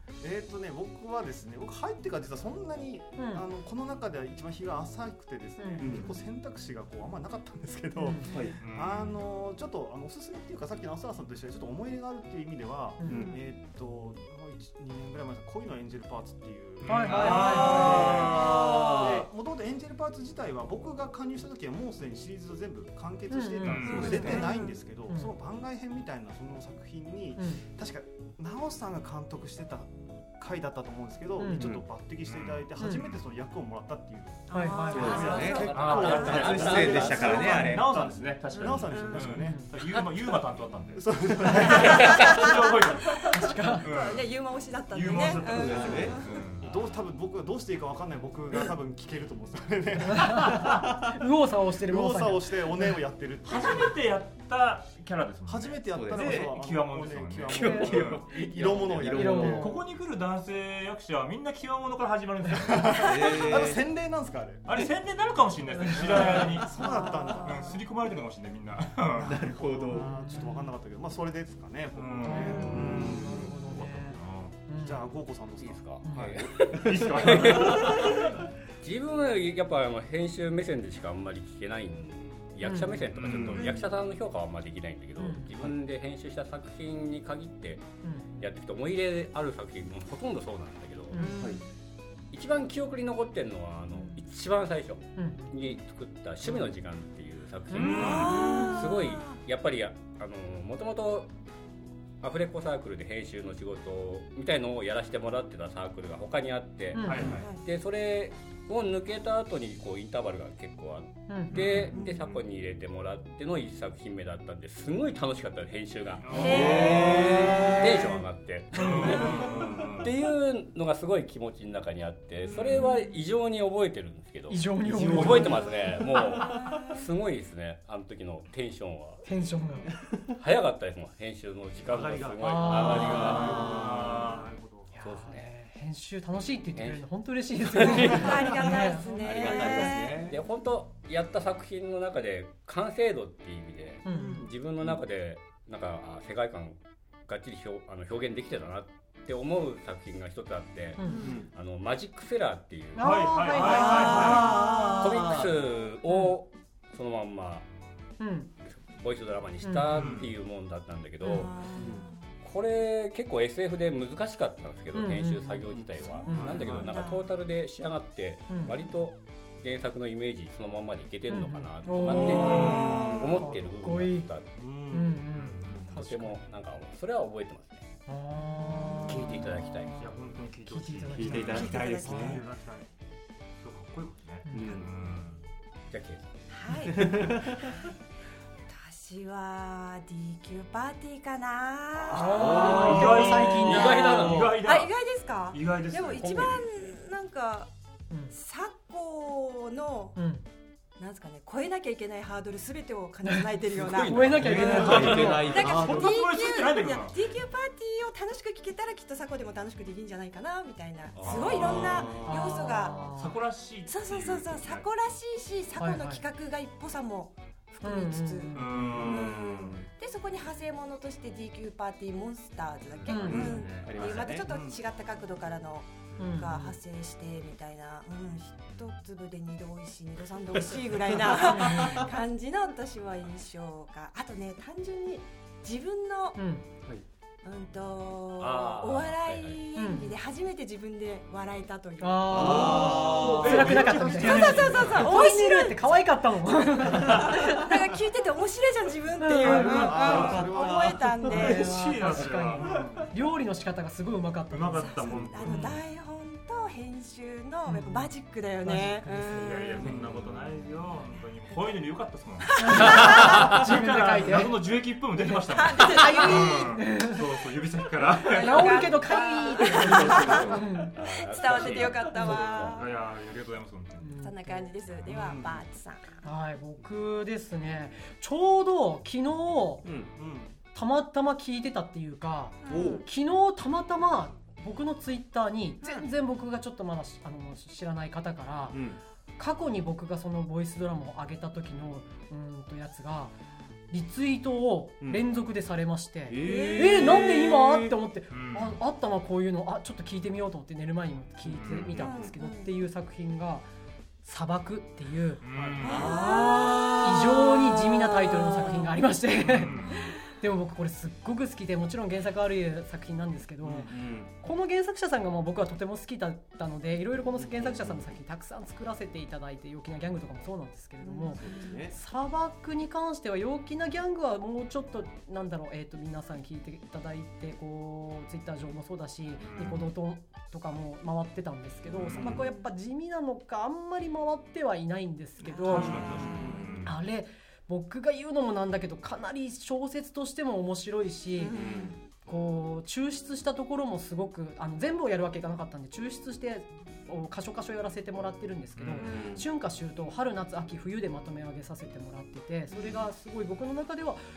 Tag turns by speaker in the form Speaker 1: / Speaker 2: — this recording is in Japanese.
Speaker 1: えーとね、僕はですね僕入ってから実はそんなに、
Speaker 2: うん
Speaker 1: あのこの中では一番日が浅くてですね、
Speaker 3: うん
Speaker 1: 結構選択肢がこうあんまなかったんですけど、
Speaker 2: うん
Speaker 3: はい。
Speaker 1: あのちょっとあのおすすめっていうかさっきの浅田さんと一緒にちょっと思い入れがあるっていう意味では、
Speaker 2: うん
Speaker 3: うん
Speaker 1: えーっともう1 2年ぐらい前に「恋のエンジェルパーツ」っていう。
Speaker 2: はいはい
Speaker 4: あー
Speaker 1: もともとエンジェルパーツ自体は僕が加入した時はもうすでにシリーズ全部完結していた
Speaker 5: うん
Speaker 1: ん
Speaker 5: うん
Speaker 1: ですよ、出てないんですけど、
Speaker 2: うん
Speaker 1: その番外編みたいなその作品に
Speaker 2: うん
Speaker 1: 確か直さんが監督してた回だったと思うんですけど、
Speaker 2: うん
Speaker 1: ちょっと抜擢していただいて
Speaker 2: うん
Speaker 1: 初めてその役をもらったっていう、
Speaker 2: はいはい
Speaker 3: そうですよね
Speaker 4: あー
Speaker 1: 結
Speaker 6: あー
Speaker 1: 構
Speaker 3: 初出演でしたからね、あれ。
Speaker 5: なおさんですね、確かに。
Speaker 1: 直さんですよね確かね、
Speaker 5: うん。ユーマ、ユーマ担当だったんで。
Speaker 1: そう
Speaker 5: 確か
Speaker 4: ね、ユーマ推しだったんで
Speaker 5: ユ
Speaker 4: ね。
Speaker 5: ーマ推しだったん
Speaker 3: で
Speaker 5: です
Speaker 3: よね
Speaker 1: どう多分僕がどうしていいかわかんない僕が多分聞けると思うんですよ ね。
Speaker 2: 右往左往してる
Speaker 1: 右
Speaker 2: 右往左
Speaker 1: 往左
Speaker 2: 往
Speaker 1: 往しておねえをやってるっていう。
Speaker 5: 初めてやったキャラですもんね。
Speaker 1: 初めてやったの
Speaker 3: そうです
Speaker 1: は
Speaker 5: で、極物ですもんね。
Speaker 1: 極物
Speaker 5: 極物
Speaker 1: 色物をやる。
Speaker 3: 色物
Speaker 5: ここに来る男性役者はみんな極物から始まるんですよ。
Speaker 3: え
Speaker 1: あれ
Speaker 3: ー
Speaker 1: 洗礼なんですかあれ。
Speaker 5: あれ宣伝なのかもしれないですね、知らない間に。
Speaker 1: そうだったんだ。
Speaker 5: うん、刷り込まれてるかもしれない、みんな。
Speaker 3: なるほど。
Speaker 1: あーちょっと分かんなかったけど、まあそれですかね。僕
Speaker 5: うん
Speaker 1: ね
Speaker 2: うん
Speaker 1: うんじゃあ豪子さんどう
Speaker 6: い
Speaker 1: で
Speaker 6: いですす
Speaker 1: か。
Speaker 6: か、
Speaker 2: ん
Speaker 6: はい
Speaker 5: いいっすか
Speaker 6: 自分はやっぱもう編集目線でしかあんまり聞けないんで役者目線とかちょっ
Speaker 1: う
Speaker 6: と
Speaker 1: ん
Speaker 6: 役者さんの評価はあんまできないんだけど、
Speaker 2: うん
Speaker 6: 自分で編集した作品に限ってやっていくと思い入れある作品もほとんどそうなんだけど、
Speaker 2: うん
Speaker 3: はい。
Speaker 6: 一番記憶に残ってるのはあの
Speaker 2: うん
Speaker 6: 一番最初
Speaker 2: うん
Speaker 6: に作った「趣味の時間」っていう作
Speaker 2: う
Speaker 6: 品
Speaker 2: ん
Speaker 6: が
Speaker 4: あー
Speaker 6: すごいやっぱりああのもともとアフレコサークルで編集の仕事みたいのをやらせてもらってたサークルが他にあって、
Speaker 2: う
Speaker 5: は
Speaker 2: ん
Speaker 5: いはい。
Speaker 6: でそれを抜けた後にこうインターバルが結構あっ
Speaker 2: うん
Speaker 6: て、でサコに入れてもらっての1作品目だったんですごい楽しかった編集がテ
Speaker 4: へ
Speaker 6: ンション上がって。
Speaker 5: うん
Speaker 6: っていうのがすごい気持ちの中にあってそれは異常に覚えてるんですけど
Speaker 2: 異常に覚えてる
Speaker 6: 覚えてますねも うすごいですねあの時のテンションは
Speaker 2: テンションが
Speaker 6: 早かったですもん編集の時間がすごい上がりが
Speaker 1: あーなるほど
Speaker 2: いやー
Speaker 6: そうですね
Speaker 2: 編集楽しいって言ってくれるの本当嬉しいですよね
Speaker 4: ありがたいですね。
Speaker 6: ありがたい
Speaker 3: ですね。
Speaker 6: で本当やった作品の中で完成度っていう意味で
Speaker 2: うん
Speaker 6: 自分の中でなんかあ世界観がっちり表あの表現できてたなって思う作品が一つあって
Speaker 2: う
Speaker 3: うんん。
Speaker 6: あのマジックセラーっていう
Speaker 2: あ
Speaker 5: はいはいはいは
Speaker 6: コミックスをそのまんま
Speaker 2: うん
Speaker 6: ボイスドラマにしたっていうもんだったんだけど、
Speaker 4: あ
Speaker 6: これ結構 SF で難しかったんですけど、
Speaker 2: うんうん
Speaker 6: 編集作業自体は、
Speaker 2: うん
Speaker 6: なんだけどなんかトータルで仕上がって、
Speaker 2: うん
Speaker 6: 割と原作のイメージそのまんまでいけてんのかなとかって
Speaker 2: おー
Speaker 6: 思ってる部分だっ
Speaker 1: う
Speaker 2: うんん
Speaker 6: たとてもなんかそれは覚えてますね
Speaker 2: あー
Speaker 6: 聞いていただきたい
Speaker 5: いや本当に聞いて
Speaker 2: 聞
Speaker 5: ほ
Speaker 2: いて
Speaker 5: し
Speaker 2: い
Speaker 5: い
Speaker 2: ただ
Speaker 3: 聞
Speaker 2: きた
Speaker 3: いていただきたいです
Speaker 5: 聞いてい
Speaker 3: ね。
Speaker 5: ただきたいそうかっこいいもんね
Speaker 3: う
Speaker 6: じゃあケイさん
Speaker 3: ん。
Speaker 4: ーはい。私は DQ パーティーかな。
Speaker 2: あー
Speaker 5: 意外
Speaker 2: 最近
Speaker 6: 意
Speaker 2: だ
Speaker 6: 外だな
Speaker 5: 意外
Speaker 4: あ、意
Speaker 5: だ
Speaker 4: 外ですか。
Speaker 5: 意外です
Speaker 4: でも
Speaker 5: ね
Speaker 4: 一番なんか
Speaker 2: うん
Speaker 4: 昨今の
Speaker 2: うん
Speaker 4: なんですかね超えなきゃいけないハードルすべてを兼ね備えてるような。
Speaker 2: 超えなきゃいけない
Speaker 3: 超えなきゃいけない
Speaker 4: だから
Speaker 5: ー
Speaker 4: DQ
Speaker 3: あ
Speaker 5: そんなつもり作ってないんだけどな
Speaker 4: DQ パーティーを楽しく聞けたらきっとサコでも楽しくできるんじゃないかなみたいなすごいいろんな要素
Speaker 2: あ
Speaker 4: が
Speaker 2: ー
Speaker 5: サコらしいってい
Speaker 4: そうそうそうそうサコらしいしサコの企画が一歩さも含みつつ、
Speaker 2: うんうん
Speaker 5: う
Speaker 2: うん
Speaker 3: うんん。
Speaker 4: でそこに派生ものとして DQ パーティーモンスターズだっけ、
Speaker 2: う
Speaker 4: うんん
Speaker 3: あり
Speaker 4: っ
Speaker 3: ま
Speaker 4: てい
Speaker 3: し
Speaker 4: う
Speaker 3: た
Speaker 4: また
Speaker 3: ね
Speaker 4: ちょっ。と違った角度からの
Speaker 2: うん
Speaker 4: が派生してみたいな、うん、一粒で二度おいしい二度三度おいしいぐらいな感じの私は印象があとね単純に自分の
Speaker 2: う、ん
Speaker 4: うん、と
Speaker 6: あー
Speaker 4: お笑い演技で初めて自分で笑えたという。
Speaker 2: あ
Speaker 3: あ
Speaker 2: ー
Speaker 3: ー
Speaker 2: 辛くなかったみたい
Speaker 4: そう
Speaker 2: な
Speaker 4: そうそう そうそう、面
Speaker 2: 面白
Speaker 4: 白
Speaker 2: い
Speaker 4: い
Speaker 2: っ。て可愛かったもん。うん
Speaker 4: なんか聞いてて面白いじゃん自分っていう、
Speaker 2: うん
Speaker 4: うん思えたんで、
Speaker 5: 嬉しいなそれは
Speaker 2: 確かに料理の仕方がすごいうまかった。
Speaker 5: うまかったもん
Speaker 4: あの台本と編集のやっぱマジックだよね。
Speaker 2: うんマジック
Speaker 5: いやいやそんなことないですよ本当にこういうのに良かったですもん
Speaker 2: 自分で 書いて。
Speaker 5: 謎の樹液っぽいの出てましたもんうんそうそう指先 から
Speaker 4: うん
Speaker 2: 治るけどかゆいって。うん
Speaker 6: あー
Speaker 4: 伝わっててよかったわ
Speaker 5: いやいやありがとうございます本当に
Speaker 4: そんな感じです。ではバーチさん。
Speaker 2: はい、僕ですね。ちょうど昨日
Speaker 3: うん。
Speaker 2: たまたま聞いてたっていうか、
Speaker 3: おう。
Speaker 2: 昨日たまたま僕のツイッターに全然僕がちょっとまだしあの知らない方から
Speaker 3: う、ん。
Speaker 2: 過去に僕がそのボイスドラマを上げた時のうーんとやつがリツイートを連続でされまして、え
Speaker 3: え
Speaker 2: ーなんで今って思って、
Speaker 5: うん
Speaker 2: ああったなこういうのあちょっと聞いてみようと思って寝る前にも聞いてみたんですけど、
Speaker 4: うん
Speaker 2: っていう作品が「砂漠」っていう
Speaker 5: うん
Speaker 4: あ
Speaker 2: 非
Speaker 4: ー
Speaker 2: 常に地味なタイトルの作品がありまし
Speaker 5: う
Speaker 2: て
Speaker 5: ん
Speaker 2: でも僕これすっごく好きでもちろん原作ある作品なんですけど、この原作者さんがもう僕はとても好きだったのでいろいろこの原作者さんの作品たくさん作らせていただいて「陽気なギャング」とかもそうなんですけれども、
Speaker 3: ね
Speaker 2: 砂漠に関しては陽気なギャングはもうちょっとなんだろう、えー、と皆さん聞いていただいてこうツイッター上もそうだし、ニコ動ととかも回ってたんですけど、
Speaker 5: うん
Speaker 2: 砂漠はやっぱ地味なのかあんまり回ってはいないんですけど、
Speaker 4: 確
Speaker 5: かに確か
Speaker 2: あれ僕が言うのもなんだけどかなり小説としても面白いし、
Speaker 4: うん
Speaker 2: こう抽出したところもすごくあの全部をやるわけいかなかったんで抽出してお箇所箇所やらせてもらってるんですけど、
Speaker 5: うん
Speaker 2: 春夏秋冬春夏秋冬でまとめ上げさせてもらっててそれがすごい僕の中では、